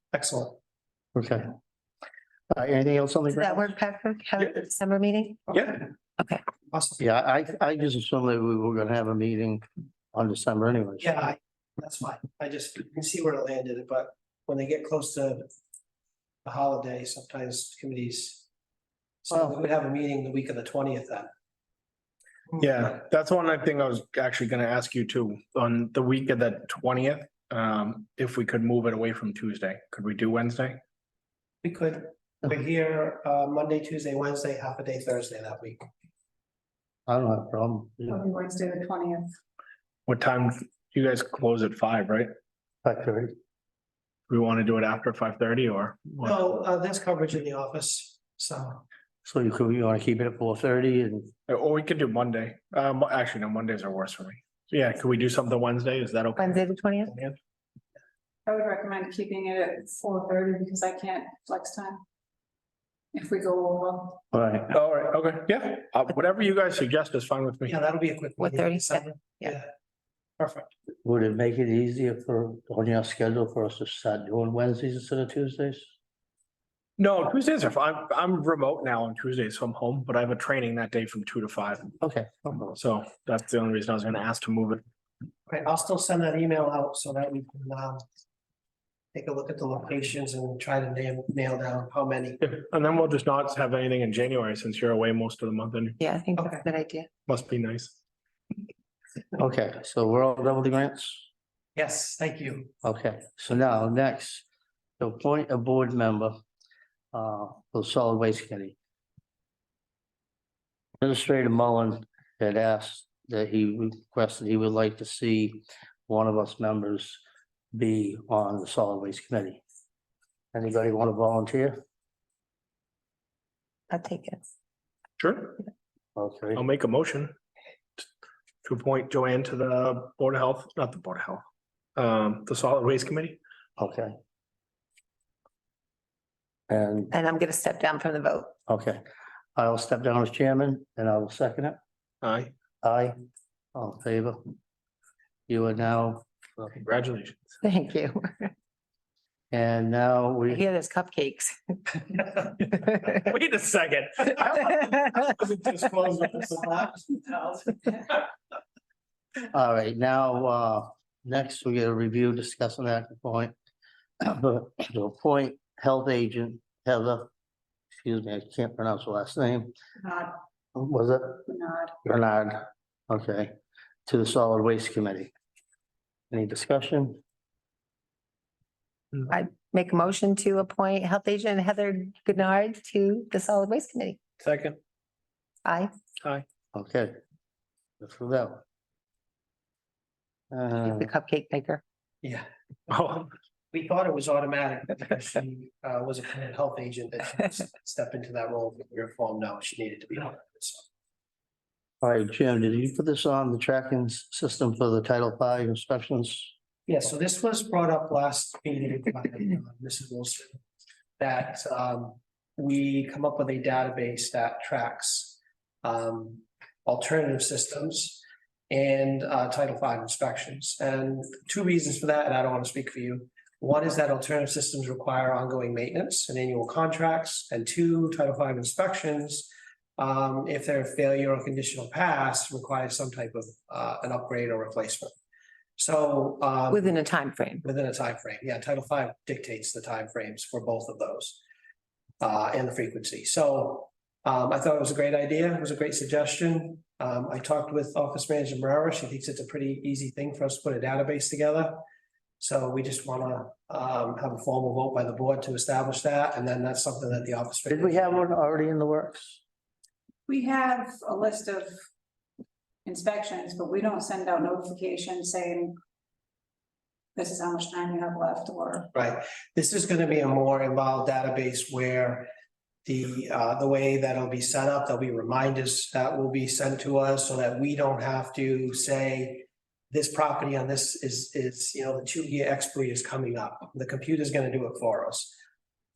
Excellent. okay. Uh, anything else on the Did that ground? work, Patrick? Have Yeah. a December meeting? Yeah. Okay. Awesome. Yeah, I, I just assumed that we were gonna have a meeting on December anyways. Yeah, I- that's fine. I just can see where it landed, but when they get close to the holiday, sometimes committees. So we would have a meeting the week of the twentieth then. Yeah, that's one I think I was actually gonna ask you too, on the week of the twentieth, um, if we could move it away from Tuesday, could we do Wednesday? We could, we're here uh Monday, Tuesday, Wednesday, half a day Thursday that week. I don't have a problem. It'll be Wednesday, the twentieth. What time, you guys close at five, right? Factory. We wanna do it after five thirty or? what? No, uh there's coverage in the office, so. So you could, you wanna keep it at four thirty and Or we could do Monday, um, actually, no, Mondays are worse for me. So, Yeah, could we do something Wednesday, is that okay? Wednesday, the twentieth? I would recommend keeping it at four thirty because I can't flex time. If we go over. All right, All right, okay, yeah, uh, whatever you guys suggest is fine with me. Yeah, that'll be a quick. one. 4:30, yeah, December. yeah. Perfect. would it make it easier for, on your schedule for us to start doing Wednesdays instead of Tuesdays? No, Tuesdays are fine, I'm remote now on Tuesdays, so I'm home, but I have a training that day from two to five. Okay. So that's the only reason I was gonna ask to move it. Okay, I'll still send that email out so that we can um. Take a look at the locations and try to nail nail down how many. And then we'll just not have anything in January since you're away most of the month and it Yeah, I think that's Okay. a good idea. must be nice. Okay, so we're all done with the grants? Yes, thank you. Okay, so now next, to appoint a board member uh for the solid waste committee. Administrator Mullen had asked that he requested he would like to see one of us members be on the solid waste committee. Anybody want to volunteer? I'll take it. Sure, Okay, I'll make a motion to appoint Joanne to the Board of Health, not the Board of Health, um, the Solid Waste Committee. okay. And, And I'm gonna step down from the vote. okay, I'll step down as chairman and I will second it. Aye, Aye, all in favor. You are now, congratulations. Thank you. and now I we, hear there's cupcakes. Wait a second. all right, now, uh, next we get a review, discuss and act point. To appoint health agent Heather, excuse me, I can't pronounce her last name, Not, was it not. Bernard? Okay, to the solid waste committee. Any discussion? Make a motion to appoint Health Agent Heather Goodnard to the Solid Waste Committee. Second, Aye. aye. Okay. That's for that. one. Uh, the cupcake maker. Yeah, Oh, we thought it was automatic because she uh was a committed health agent that she stepped into that role with your form now. She needed to be on. it, so. all right, Jim, did you put this on the tracking s- system for the Title V inspections? Yeah, so this was brought up last meeting by uh, Mrs. Wilson. That um we come up with a database that tracks um alternative systems. And uh Title V inspections and two reasons for that, and I don't want to speak for you. One is that alternative systems require ongoing maintenance and annual contracts and two Title V inspections. Um if they're a failure or conditional pass requires some type of uh an upgrade or replacement. So um. Within a time frame. Within a time frame, yeah, Title V dictates the timeframes for both of those. Uh, and the frequency, so, um, I thought it was a great idea, it was a great suggestion. Um, I talked with Office Manager Marrera, she thinks it's a pretty easy thing for us to put a database together. So we just wanna, um, have a formal vote by the board to establish that, and then that's something that the office. Did we have one already in the works? We have a list of inspections, but we don't send out notifications saying this is how much time you have left or Right, this is gonna be a more involved database where the, uh, the way that'll be set up, there'll be reminders that will be sent to us so that we don't have to say this property on this is, is, you know, the two-year expiry is coming up. The computer's gonna do it for us.